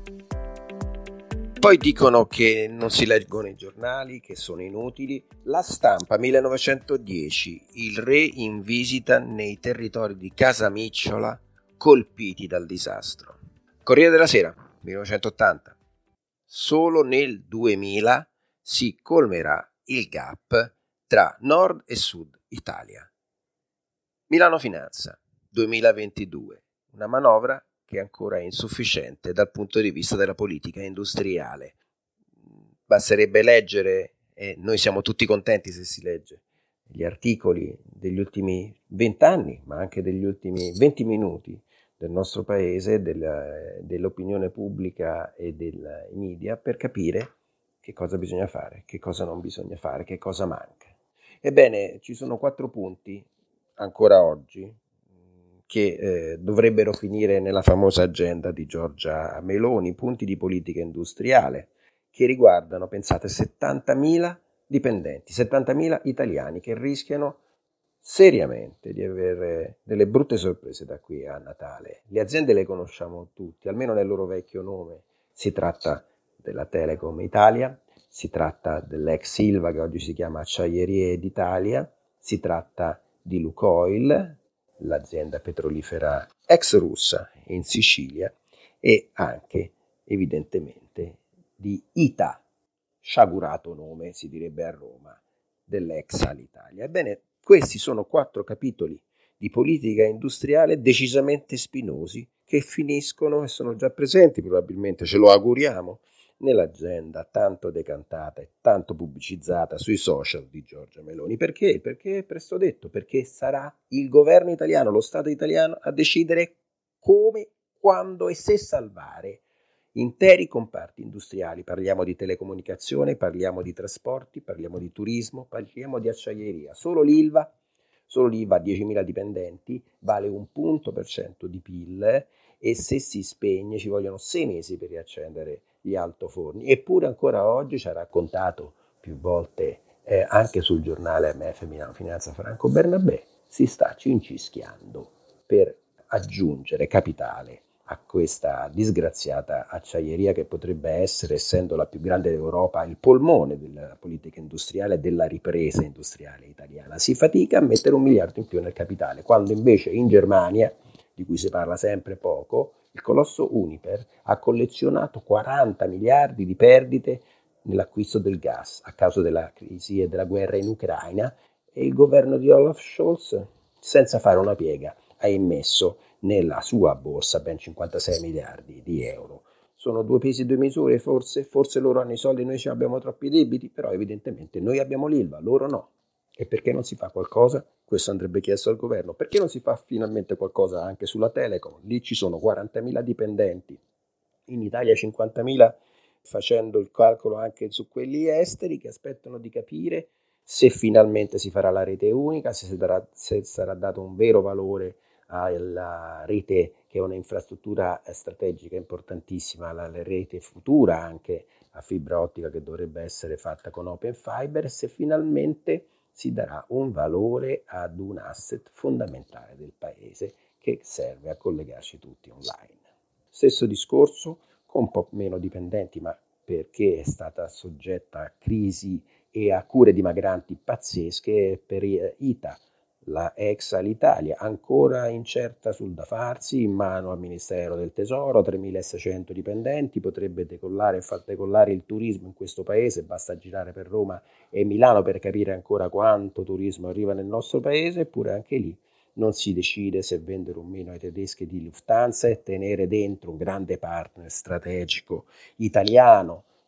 Poi dicono che non si leggono i giornali, che sono inutili. La stampa 1910, il re in visita nei territori di Casamicciola colpiti dal disastro. Corriere della Sera 1980. Solo nel 2000 si colmerà il gap tra nord e sud Italia. Milano Finanza 2022, una manovra che ancora è insufficiente dal punto di vista della politica industriale. Basterebbe leggere, e noi siamo tutti contenti se si legge, gli articoli degli ultimi vent'anni, ma anche degli ultimi venti minuti del nostro paese, della, dell'opinione pubblica e dei media per capire che cosa bisogna fare, che cosa non bisogna fare, che cosa manca. Ebbene, ci sono quattro punti ancora oggi che eh, dovrebbero finire nella famosa agenda di Giorgia Meloni, punti di politica industriale che riguardano, pensate, 70.000 dipendenti, 70.000 italiani che rischiano seriamente di avere delle brutte sorprese da qui a Natale. Le aziende le conosciamo tutti, almeno nel loro vecchio nome. Si tratta della Telecom Italia, si tratta dell'ex Silva che oggi si chiama Acciaierie d'Italia, si tratta di Lukoil, l'azienda petrolifera ex russa in Sicilia e anche evidentemente di ITA, sciagurato nome si direbbe a Roma, dell'ex Alitalia. Ebbene, questi sono quattro capitoli di politica industriale decisamente spinosi che finiscono e sono già presenti probabilmente, ce lo auguriamo, nell'agenda tanto decantata e tanto pubblicizzata sui social di Giorgia Meloni. Perché? Perché, presto detto, perché sarà il governo italiano, lo Stato italiano a decidere come, quando e se salvare interi comparti industriali. Parliamo di telecomunicazione, parliamo di trasporti, parliamo di turismo, parliamo di acciaieria. Solo l'ILVA, solo l'ILVA a 10.000 dipendenti vale un punto per cento di PIL e se si spegne ci vogliono sei mesi per riaccendere gli altoforni. Eppure ancora oggi ci ha raccontato più volte eh, anche sul giornale MF Milano Finanza Franco Bernabé, si sta cincischiando per aggiungere capitale a questa disgraziata acciaieria che potrebbe essere, essendo la più grande d'Europa, il polmone della politica industriale e della ripresa industriale italiana. Si fatica a mettere un miliardo in più nel capitale, quando invece in Germania, di cui si parla sempre poco, il colosso Uniper ha collezionato 40 miliardi di perdite nell'acquisto del gas a causa della crisi e della guerra in Ucraina e il governo di Olaf Scholz, senza fare una piega, ha immesso nella sua borsa ben 56 miliardi di euro. Sono due pesi e due misure, forse, forse loro hanno i soldi, noi abbiamo troppi debiti, però evidentemente noi abbiamo l'ILVA, loro no. E perché non si fa qualcosa? Questo andrebbe chiesto al governo. Perché non si fa finalmente qualcosa anche sulla Telecom? Lì ci sono 40.000 dipendenti, in Italia 50.000, facendo il calcolo anche su quelli esteri che aspettano di capire se finalmente si farà la rete unica, se, darà, se sarà dato un vero valore alla rete che è un'infrastruttura strategica importantissima, la rete futura anche a fibra ottica che dovrebbe essere fatta con Open Fiber, se finalmente si darà un valore ad un asset fondamentale del paese che serve a collegarci tutti online. Stesso discorso con un po' meno dipendenti, ma perché è stata soggetta a crisi e a cure dimagranti pazzesche per ITA, la ex Alitalia, ancora incerta sul da farsi, in mano al Ministero del Tesoro, 3.600 dipendenti, potrebbe decollare e far decollare il turismo in questo paese, basta girare per Roma e Milano per capire ancora quanto turismo arriva nel nostro paese, eppure anche lì non si decide se vendere o meno ai tedeschi di Lufthansa e tenere dentro un grande partner strategico italiano,